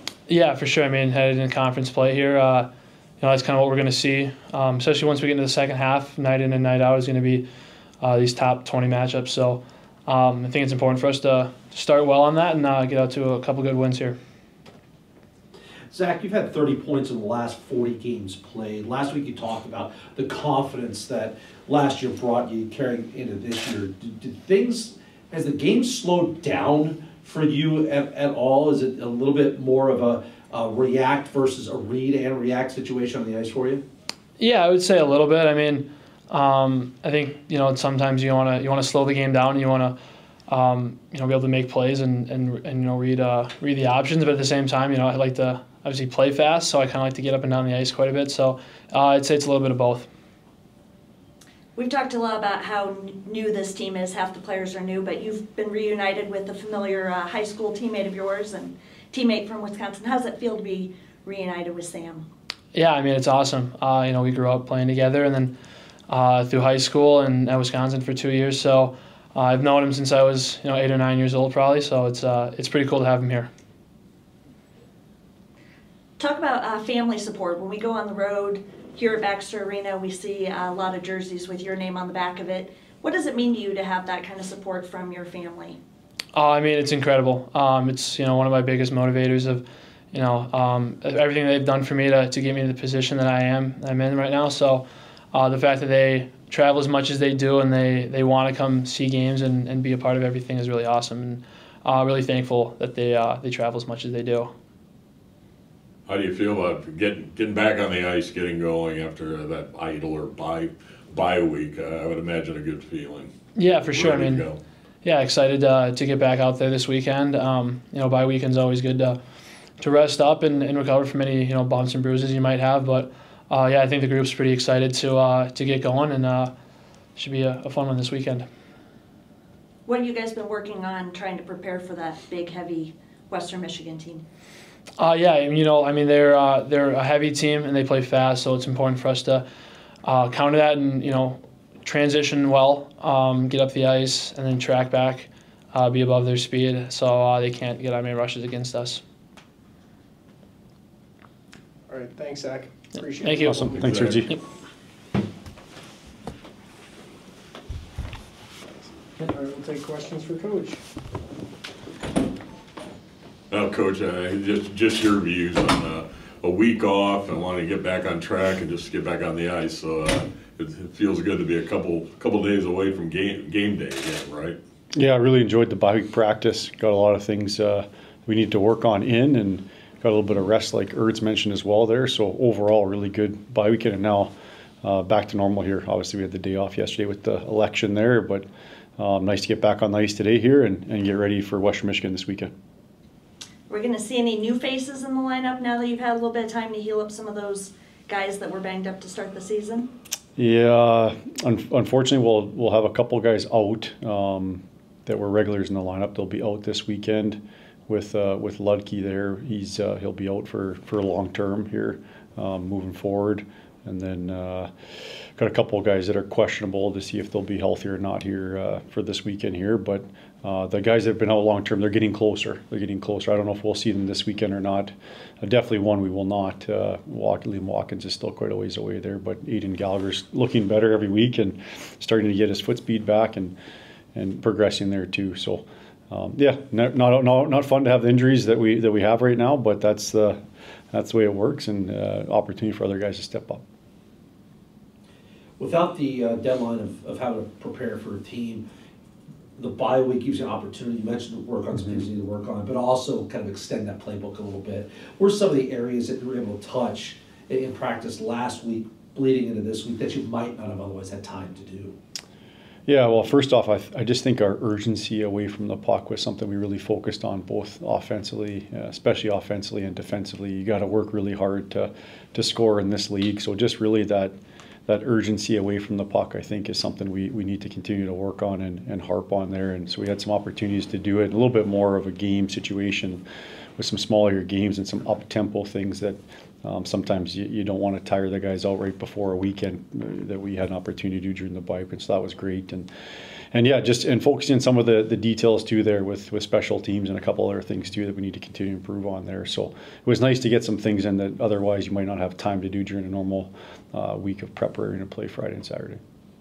Yeah, for sure. I mean, headed in conference play here, uh, you know, that's kind of what we're going to see. Um, especially once we get into the second half, night in and night out is going to be uh, these top 20 matchups. So um, I think it's important for us to start well on that and uh, get out to a couple good wins here. Zach, you've had 30 points in the last 40 games played. Last week you talked about the confidence that last year brought you carrying into this year. Did, did things, has the game slowed down for you at, at, all? Is it a little bit more of a, a react versus a read and react situation on the ice for you? Yeah, I would say a little bit. I mean, um, I think you know sometimes you want to you want to slow the game down. And you want to um, you know be able to make plays and and, and you know read uh, read the options, but at the same time, you know I like to obviously play fast, so I kind of like to get up and down the ice quite a bit. So uh, I'd say it's a little bit of both. We've talked a lot about how new this team is. Half the players are new, but you've been reunited with a familiar uh, high school teammate of yours and teammate from Wisconsin. How's it feel to be reunited with Sam? Yeah, I mean it's awesome. Uh, you know, we grew up playing together, and then uh, through high school and at Wisconsin for two years. So uh, I've known him since I was you know eight or nine years old probably. So it's uh, it's pretty cool to have him here. Talk about uh, family support. When we go on the road here at Baxter Arena, we see a lot of jerseys with your name on the back of it. What does it mean to you to have that kind of support from your family? Oh, I mean, it's incredible. Um, it's you know one of my biggest motivators of you know um, everything they've done for me to, to get me to the position that I am I'm in right now. So uh, the fact that they travel as much as they do and they, they want to come see games and, and be a part of everything is really awesome. And uh, really thankful that they uh, they travel as much as they do. How do you feel about getting getting back on the ice, getting going after that idle or bye bye week? Uh, I would imagine a good feeling. Yeah, for sure. I mean, yeah, excited uh, to get back out there this weekend. Um, you know, bye weekend's always good to to rest up and, and recover from any you know bumps and bruises you might have, but uh, yeah, I think the group's pretty excited to uh, to get going, and uh, should be a, a, fun one this weekend. What have you guys been working on trying to prepare for that big, heavy Western Michigan team? Uh, yeah, you know, I mean, they're uh, they're a heavy team and they play fast, so it's important for us to uh, counter that and you know transition well, um, get up the ice, and then track back, uh, be above their speed, so uh, they can't get on many rushes against us. All right, thanks, Zach. Appreciate Thank it. Thank you. Awesome. Thanks, Richie. Yep. All right, we'll take questions for Coach. Now, Coach, uh, just just your views on uh, a week off and wanting to get back on track and just get back on the ice. So uh, it, it, feels good to be a couple couple days away from game game day again, right? Yeah, I really enjoyed the bye week practice. Got a lot of things uh, we need to work on in and got a little bit of rest, like Ertz mentioned as well there. So overall, really good bye weekend, and now uh, back to normal here. Obviously, we had the day off yesterday with the election there, but um, nice to get back on the ice today here and, and get ready for Western Michigan this weekend. We're going to see any new faces in the lineup now that you've had a little bit of time to heal up some of those guys that were banged up to start the season. Yeah, un- unfortunately, we'll we'll have a couple guys out um, that were regulars in the lineup. They'll be out this weekend with uh, with Ludke there. He's uh, he'll be out for for long term here, um, moving forward. And then uh, got a couple of guys that are questionable to see if they'll be healthy or not here uh, for this weekend here. But the guys that have been out long term, they're getting closer. They're getting closer. I don't know if we'll see them this weekend or not. Definitely one we will not. Uh, Walk, Liam Watkins is still quite a ways away there, but Aiden Gallagher's looking better every week and starting to get his foot speed back and and progressing there too. So um, yeah, not, not not fun to have the injuries that we that we have right now, but that's the that's the way it works, and uh, opportunity for other guys to step up. Without the uh, deadline of, of having to prepare for a team, the bye week gives you an opportunity. You mentioned to work on some things you need to work on, but also kind of extend that playbook a little bit. What are some of the areas that you were able to touch in, in practice last week, bleeding into this week, that you might not have otherwise had time to do? Yeah, well, first off, I, I just think our urgency away from the puck was something we really focused on, both offensively, uh, especially offensively and defensively. You got to work really hard to to score in this league. So just really that that urgency away from the puck, I think, is something we, we need to continue to work on and, and harp on there. And so we had some opportunities to do it, a little bit more of a game situation with some smaller games and some up tempo things that um, sometimes you, you don't want to tire the guys out right before a weekend uh, that we had an opportunity to do during the bike, and so that was great. And and yeah, just and focusing on some of the, the details too there with, with special teams and a couple other things too that we need to continue to improve on there. So it was nice to get some things in that otherwise you might not have time to do during a normal uh, week of preparing to play Friday and Saturday.